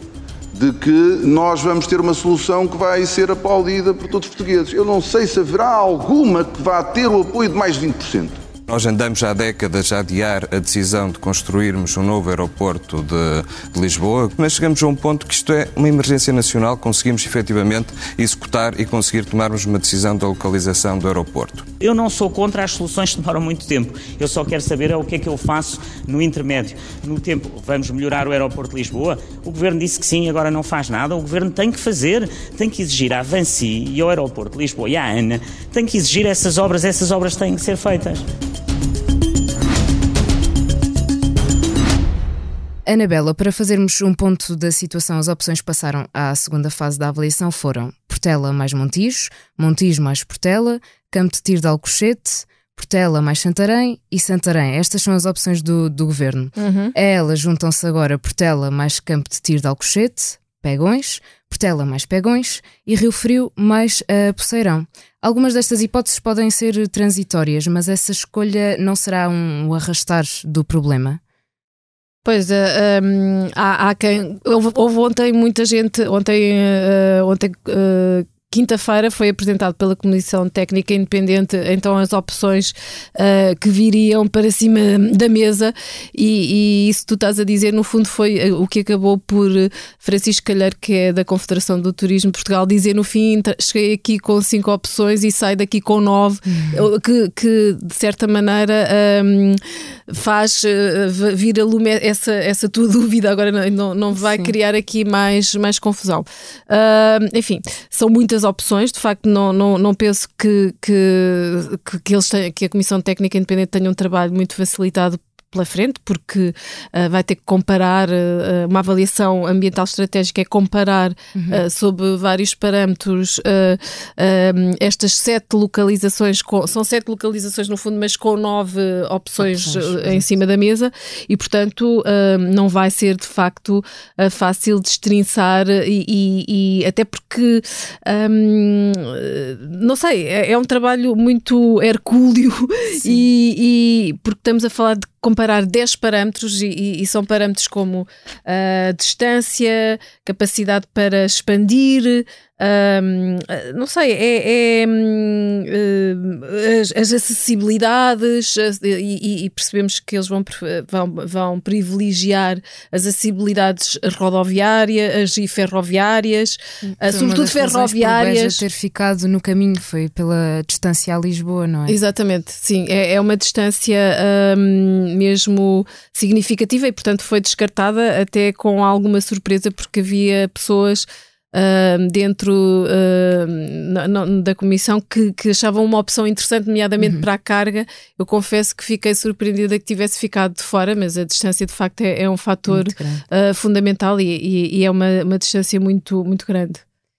de que nós vamos ter uma solução que vai ser aplaudida por todos os portugueses. Eu não sei se haverá alguma que vá ter o apoio de mais de 20%. Nós andamos há décadas a adiar a decisão de construirmos um novo aeroporto de, de, Lisboa, mas chegamos a um ponto que isto é uma emergência nacional, conseguimos efetivamente executar e conseguir tomarmos uma decisão da localização do aeroporto. Eu não sou contra as soluções que demoram muito tempo, eu só quero saber é o que é que eu faço no intermédio. No tempo, vamos melhorar o aeroporto de Lisboa? O Governo disse que sim, agora não faz nada, o Governo tem que fazer, tem que exigir à Vansi e ao aeroporto de Lisboa e à ANA, tem que exigir essas obras, essas obras têm que ser feitas. Anabela, para fazermos um ponto da situação, as opções que passaram à segunda fase da avaliação foram Portela mais Montijo, Montijo mais Portela, Campo de Tiro de Alcochete, Portela mais Santarém e Santarém. Estas são as opções do, do governo. Uhum. A elas juntam-se agora Portela mais Campo de Tiro de Alcochete, Pegões, Portela mais Pegões e Rio Frio mais uh, Poceirão. Algumas destas hipóteses podem ser transitórias, mas essa escolha não será um arrastar do problema? Pois, uh, eh, um, ehm, há, há, quem. Houve, houve, ontem muita gente. Ontem, uh, ontem uh, quinta-feira foi apresentado pela Comissão Técnica Independente então as opções uh, que viriam para cima da mesa e, e, isso tu estás a dizer no fundo foi eh, o que acabou por eh, Francisco Calheiro que é da Confederação do Turismo Portugal dizer no fim cheguei aqui com cinco opções e saio daqui com nove uhum. que, que, de certa maneira um, faz uh, vir a lume essa, essa tua dúvida agora não, não, não vai Sim. criar aqui mais, mais confusão uh, enfim, são muitas muitas opções, de facto, não, não, não penso que, que, que, eles têm, que a Comissão Técnica Independente tenha um trabalho muito facilitado pela frente, porque uh, vai ter que comparar uh, uma avaliação ambiental estratégica, é comparar uhum. uh, sob vários parâmetros estas sete localizações, com, são sete localizações no fundo, mas com nove opções, opções em cima da mesa e, portanto, não vai ser de facto fácil de destrinçar e, e, e até porque, um, não sei, é, é, um trabalho muito hercúleo e, e porque estamos a falar de comparar 10 parâmetros e, e são parâmetros como uh, distância, capacidade para expandir, um, não sei, é, é uh, as, as, acessibilidades e, e, percebemos que eles vão, vão, vão privilegiar as acessibilidades rodoviárias e ferroviárias, uh, sobretudo ferroviárias. ter ficado no caminho foi pela distância a Lisboa, não é? Exatamente, sim, é, é uma distância um, mesmo significativa e, portanto, foi descartada até com alguma surpresa porque havia pessoas Uh, dentro uh, na, na, da comissão que, que, achavam uma opção interessante, nomeadamente uhum. para a carga. Eu confesso que fiquei surpreendida que tivesse ficado de fora, mas a distância de facto é, é um fator uh, fundamental e, e, e, é uma, uma distância muito, muito grande.